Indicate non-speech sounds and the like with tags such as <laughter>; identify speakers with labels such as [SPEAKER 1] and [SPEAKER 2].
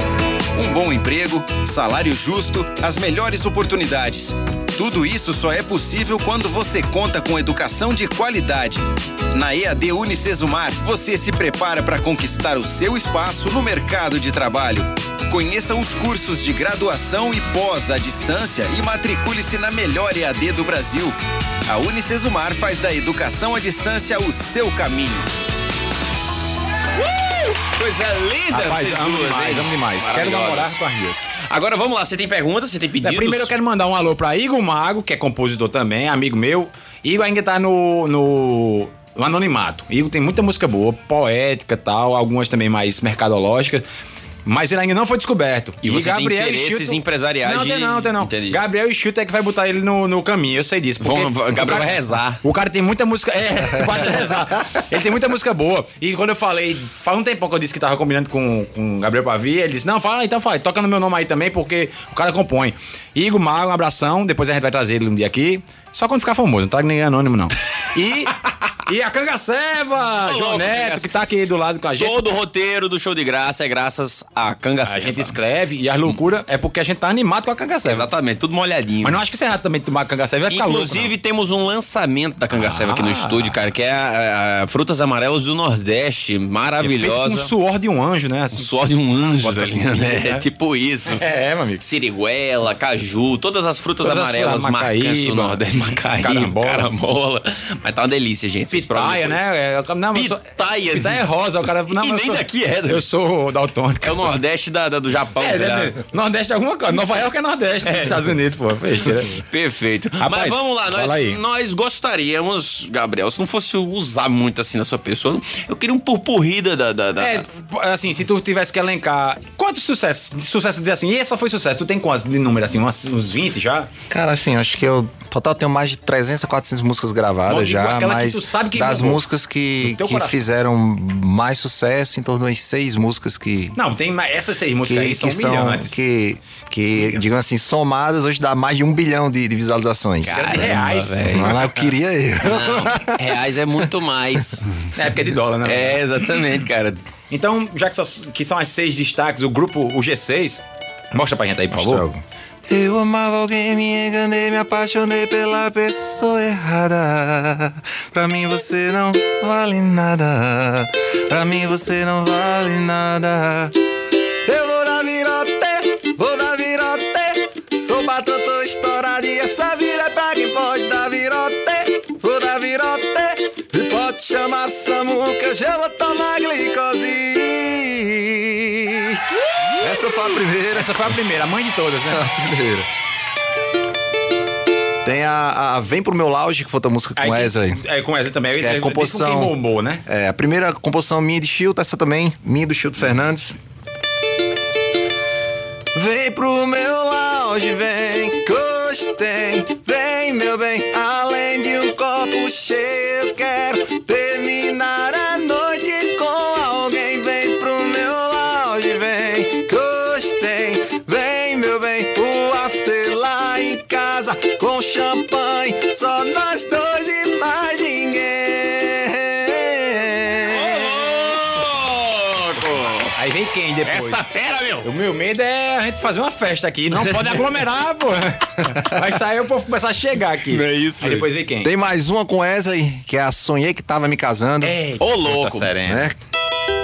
[SPEAKER 1] Um bom emprego, salário justo, as melhores oportunidades. Tudo isso só é possível quando você conta com educação de qualidade. Na EAD Unicesumar, você se prepara para conquistar o seu espaço no mercado de trabalho. Conheça os cursos de graduação e pós à distância e matricule-se na melhor EAD do Brasil. A Unicesumar faz da educação à distância o seu caminho.
[SPEAKER 2] Coisa
[SPEAKER 3] é,
[SPEAKER 2] linda,
[SPEAKER 3] Rapaz,
[SPEAKER 2] vocês
[SPEAKER 3] amo
[SPEAKER 2] duas,
[SPEAKER 3] demais,
[SPEAKER 2] hein?
[SPEAKER 3] amo demais. Quero namorar
[SPEAKER 2] Maravilhosas.
[SPEAKER 3] com a Rias.
[SPEAKER 2] Agora vamos lá, você tem perguntas, você tem
[SPEAKER 3] É,
[SPEAKER 2] pedidos?
[SPEAKER 3] primeiro eu quero mandar um alô pra Igor Mago, que é compositor também, amigo meu. Igor ainda tá no, no, no anonimato. Igor tem muita música boa, poética e tal, algumas também mais mercadológicas. Mas ele ainda não foi descoberto.
[SPEAKER 2] E você tem interesses
[SPEAKER 3] Schulte-
[SPEAKER 2] empresariais
[SPEAKER 3] Não, tem
[SPEAKER 2] de-
[SPEAKER 3] não, tem não.
[SPEAKER 2] Entendi.
[SPEAKER 3] Gabriel e Schulte é que vai botar ele no, no caminho, eu sei disso. porque
[SPEAKER 2] Vamos,
[SPEAKER 3] o
[SPEAKER 2] Gabriel
[SPEAKER 3] cara-
[SPEAKER 2] vai rezar.
[SPEAKER 3] o cara tem muita música. É, <laughs> basta rezar. Ele tem muita música boa. E quando eu falei, faz um tempão que eu disse que tava combinando com com o Gabriel Pavia, ele disse: Não, fala, então fala, toca no meu nome aí também, porque o cara compõe. Igor Mago, um abração. Depois a gente vai trazer ele um dia aqui. Só quando ficar famoso, não tá ninguém anônimo, não. E. E a Cangaceva,
[SPEAKER 2] Ô,
[SPEAKER 3] João
[SPEAKER 2] louco,
[SPEAKER 3] Neto,
[SPEAKER 2] Cangaceva.
[SPEAKER 3] que tá aqui do lado com a gente.
[SPEAKER 2] Todo o roteiro do show de graça é graças a Cangaceira.
[SPEAKER 3] A gente escreve e as loucuras é porque a gente tá animado com a Cangaceva.
[SPEAKER 2] Hum. Exatamente, tudo molhadinho.
[SPEAKER 3] Mas não acho que você errado também tomar a é Cangaceva vai ficar
[SPEAKER 2] Inclusive,
[SPEAKER 3] louco.
[SPEAKER 2] temos um lançamento da Cangaceva aqui no
[SPEAKER 3] Ah.
[SPEAKER 2] estúdio, cara, que é a, a Frutas Amarelas do
[SPEAKER 3] não. É
[SPEAKER 2] Nordeste,
[SPEAKER 3] feito com o
[SPEAKER 2] maravilhosa.
[SPEAKER 3] suor de um anjo, né? Assim.
[SPEAKER 2] Suor de um anjo,
[SPEAKER 3] Bota
[SPEAKER 2] assim,
[SPEAKER 3] assim,
[SPEAKER 2] né?
[SPEAKER 3] né?
[SPEAKER 2] Tipo isso.
[SPEAKER 3] É, é, meu amigo.
[SPEAKER 2] Siriguela, caju, todas as frutas
[SPEAKER 3] Todas as
[SPEAKER 2] amarelas
[SPEAKER 3] frutas,
[SPEAKER 2] marcantes do
[SPEAKER 3] macaíba,
[SPEAKER 2] Nordeste. Macaíba, carambola.
[SPEAKER 3] carambola.
[SPEAKER 2] Mas tá uma delícia, gente. Vocês provem
[SPEAKER 3] Pitaia,
[SPEAKER 2] depois.
[SPEAKER 3] né? É, eu- não, mas eu sou-
[SPEAKER 2] Pitaia.
[SPEAKER 3] Pitaia é rosa, o cara. Não,
[SPEAKER 2] E
[SPEAKER 3] mas eu
[SPEAKER 2] nem
[SPEAKER 3] sou-
[SPEAKER 2] daqui é, né?
[SPEAKER 3] Eu sou daltônico.
[SPEAKER 2] É o Nordeste da, da- do Japão,
[SPEAKER 3] É,
[SPEAKER 2] sei lá.
[SPEAKER 3] deve- Nordeste é alguma coisa. Nova York é Nordeste. dos Estados Unidos, pô. Besteira.
[SPEAKER 2] Perfeito. Mas
[SPEAKER 3] Rapaz,
[SPEAKER 2] vamos lá,
[SPEAKER 3] fala aí.
[SPEAKER 2] nós, nós gostaríamos, Gabriel, se não fosse usar muito assim na sua pessoa, eu queria um purpurri da. da, da- da-
[SPEAKER 3] É, pô, assim, se tu tivesse que elencar. Quantos sucessos? Sucesso dizer assim, e essa foi sucesso. Tu tem quantos de número assim? Umas- uns 20 já?
[SPEAKER 4] Cara, assim, acho que eu. Total, tenho mais de 300 a 400 músicas gravadas
[SPEAKER 3] Bom, tipo,
[SPEAKER 4] já,
[SPEAKER 3] aquela que
[SPEAKER 4] mas
[SPEAKER 3] tu sabe que
[SPEAKER 4] das
[SPEAKER 3] pegou
[SPEAKER 4] músicas que,
[SPEAKER 3] no teu
[SPEAKER 4] que
[SPEAKER 3] coração.
[SPEAKER 4] fizeram mais sucesso, em torno de seis músicas que.
[SPEAKER 3] Não, tem mais- essas seis músicas aí
[SPEAKER 4] Que,
[SPEAKER 3] são
[SPEAKER 4] que são.
[SPEAKER 3] humilhantes.
[SPEAKER 4] Que, que, digamos assim, somadas, hoje dá mais de um bilhão de, de visualizações.
[SPEAKER 3] Era de reais.
[SPEAKER 4] Mas lá eu queria eu.
[SPEAKER 3] <laughs>
[SPEAKER 2] Não, reais é muito mais.
[SPEAKER 3] Na época de dólar, né?
[SPEAKER 2] É, exatamente, cara.
[SPEAKER 3] Então, já que, só- que são as seis destaques, o grupo, o G6, mostra pra gente aí, por favor.
[SPEAKER 4] Eu amava alguém, me enganei, me apaixonei pela pessoa errada. Pra mim você não vale nada. Pra mim você não vale nada. Eu vou na virote, vou na virote. Sou batota estourada e essa vira é pra quem pode dar virote. Vou dar virote. E pode chamar Samuca, já vou tomar glicose. Essa foi a primeira.
[SPEAKER 3] Essa foi a primeira, a mãe de todas, né?
[SPEAKER 4] Primeiro. Tem a, a Vem Pro Meu Lounge, que foi outra música
[SPEAKER 3] Aí
[SPEAKER 4] com
[SPEAKER 3] que-
[SPEAKER 4] Wesley.
[SPEAKER 3] É, com Wesley também.
[SPEAKER 4] É,
[SPEAKER 3] Wesley
[SPEAKER 4] composição.
[SPEAKER 3] Disse com quem bombou, né?
[SPEAKER 4] É, a primeira composição minha de Chilton, essa também, minha do Chilton Fernandes. Vem pro meu lounge, vem, gostei, vem meu bem. Além de um copo cheio, eu quero terminar a noite com alguém. Vem pro meu lounge, vem, gostei, vem meu bem. O after lá em casa com champanhe, só nós dois e mais ninguém.
[SPEAKER 3] Aí vem quem depois?
[SPEAKER 2] Essa fera, meu!
[SPEAKER 3] O meu medo é a gente fazer uma festa aqui. Não pode aglomerar, <laughs> pô. Vai sair o povo começar a chegar aqui.
[SPEAKER 2] Não é isso,
[SPEAKER 3] Aí
[SPEAKER 2] velho.
[SPEAKER 3] depois vem quem?
[SPEAKER 4] Tem mais uma com Wesley, que é a Sonhei que tava me casando.
[SPEAKER 3] Ei,
[SPEAKER 2] Ô, louco!
[SPEAKER 3] serena.
[SPEAKER 4] né?